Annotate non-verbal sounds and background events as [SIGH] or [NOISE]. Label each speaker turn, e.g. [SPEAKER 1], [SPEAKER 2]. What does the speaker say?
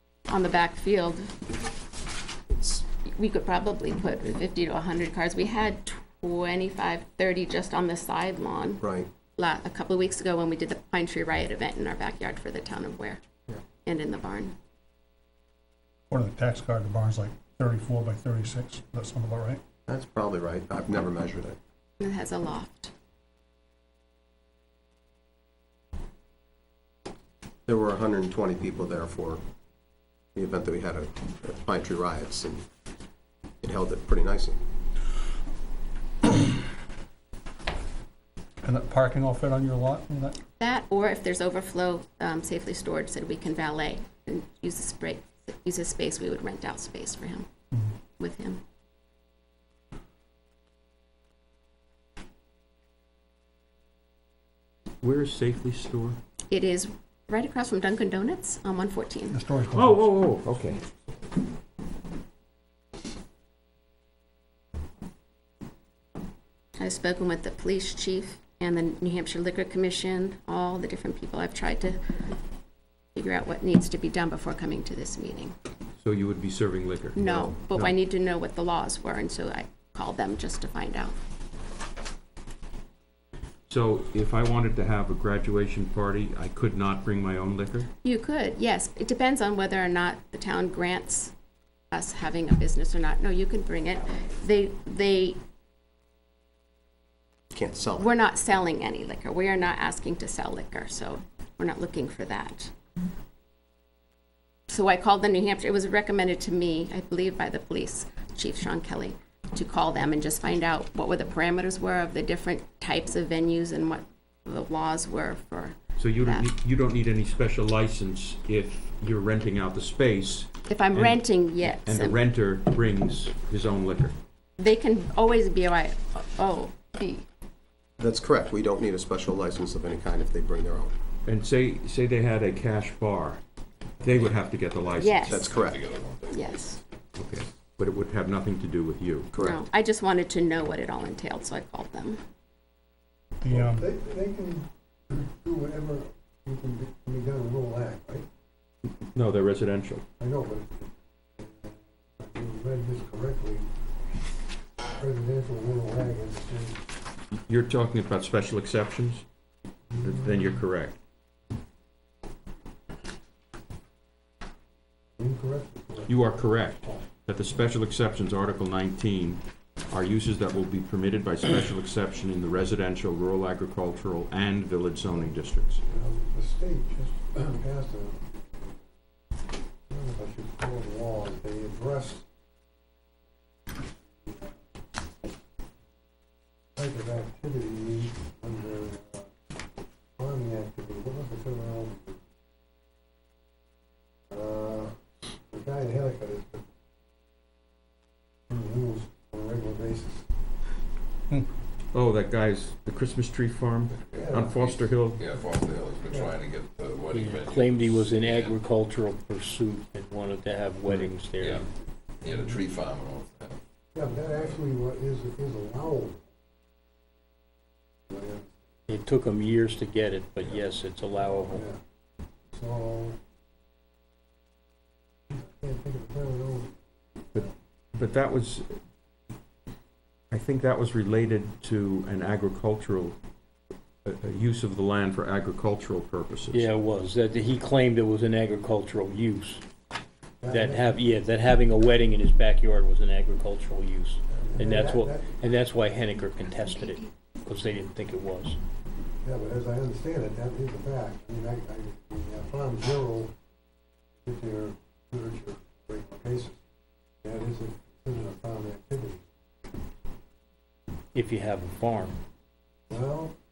[SPEAKER 1] on the back field. We could probably put 50 to 100 cars. We had 25, 30 just on the side lawn
[SPEAKER 2] Right.
[SPEAKER 1] la- a couple of weeks ago when we did the Pine Tree Riot event in our backyard for the town of Ware and in the barn.
[SPEAKER 3] According to the tax card, the barn's like thirty-four by thirty-six, that sound about right?
[SPEAKER 2] That's probably right. I've never measured it.
[SPEAKER 1] It has a loft.
[SPEAKER 2] There were 120 people there for the event that we had at at Pine Tree Riots, and it held it pretty nicely.
[SPEAKER 3] And that parking all fit on your lot and that?
[SPEAKER 1] That, or if there's overflow um, safely stored, said we can valet and use the spray, use his space, we would rent out space for him, with him.
[SPEAKER 4] Where is Safely Store?
[SPEAKER 1] It is right across from Dunkin' Donuts on 114.
[SPEAKER 3] The storage.
[SPEAKER 4] Oh, oh, oh, okay.
[SPEAKER 1] I've spoken with the police chief and the New Hampshire Liquor Commission, all the different people. I've tried to figure out what needs to be done before coming to this meeting.
[SPEAKER 4] So you would be serving liquor?
[SPEAKER 1] No, but
[SPEAKER 4] No.
[SPEAKER 1] I need to know what the laws were, and so I called them just to find out.
[SPEAKER 4] So if I wanted to have a graduation party, I could not bring my own liquor?
[SPEAKER 1] You could, yes. It depends on whether or not the town grants us having a business or not. No, you can bring it. They, they,
[SPEAKER 2] Can't sell it.
[SPEAKER 1] we're not selling any liquor. We are not asking to sell liquor, so we're not looking for that. So I called the New Hampshire, it was recommended to me, I believe by the police chief, Sean Kelly, to call them and just find out what were the parameters were of the different types of venues and what the laws were for.
[SPEAKER 4] So you
[SPEAKER 1] that.
[SPEAKER 4] don't need, you don't need any special license if you're renting out the space
[SPEAKER 1] If I'm
[SPEAKER 4] And-
[SPEAKER 1] renting, yes.
[SPEAKER 4] and the
[SPEAKER 1] I'm-
[SPEAKER 4] renter brings his own liquor?
[SPEAKER 1] they can always be like, oh, gee,
[SPEAKER 2] That's correct. We don't need a special license of any kind if they bring their own.
[SPEAKER 4] And say, say they had a cash bar, they would have to get the license?
[SPEAKER 1] Yes.
[SPEAKER 2] That's correct.
[SPEAKER 1] yes.
[SPEAKER 4] Okay, but it would have nothing to do with you?
[SPEAKER 1] No, I just wanted to know what it all entailed, so I called them.
[SPEAKER 3] The, um,
[SPEAKER 5] They, they can do whatever we can be, can be done in Little Ag, right?
[SPEAKER 4] No, they're residential.
[SPEAKER 5] I know, but if you read this correctly, residential Little Ag is, is
[SPEAKER 4] You're talking about special exceptions? Then you're correct.
[SPEAKER 5] incorrect.
[SPEAKER 4] You are correct that the special exceptions, Article 19, are uses that will be permitted by special exception in the residential, rural agricultural, and village zoning districts.
[SPEAKER 5] Um, The state just [CLEARS THROAT] passed a, I don't know if I should call it a law, they addressed type of activity under uh, farming activity, what was the terminology? Uh, the guy in Helica is, the rules on a regular basis.
[SPEAKER 4] Oh, that guy's, the Christmas tree farm
[SPEAKER 5] Yeah,
[SPEAKER 4] on Foster Hill?
[SPEAKER 6] Yeah, Foster Hill has been trying to get the wedding
[SPEAKER 7] Yeah,
[SPEAKER 6] venue.
[SPEAKER 7] Claimed he was in agricultural pursuit and wanted to have weddings
[SPEAKER 6] Yeah,
[SPEAKER 7] there.
[SPEAKER 6] he had a tree farm and all that.
[SPEAKER 5] yeah, but that actually wa- is, is allowed. Yeah.
[SPEAKER 7] It took him years to get it, but yes, it's allowable.
[SPEAKER 5] Yeah. So. I Can't think of the terminology.
[SPEAKER 4] But that was, I think that was related to an agricultural, a a use of the land for agricultural purposes.
[SPEAKER 7] Yeah, it was, that, he claimed it was an agricultural use, that
[SPEAKER 5] That-
[SPEAKER 7] have, yeah, that having a wedding in his backyard was an agricultural use. And that's what,
[SPEAKER 5] that-
[SPEAKER 7] and that's why Henniker contested it, because they didn't think it was.
[SPEAKER 5] Yeah, but as I understand it, that is a fact. I mean, I, I, the Farm Bureau did their literature break cases. That is a, considered a farm activity.
[SPEAKER 7] If you have a farm,
[SPEAKER 5] Well,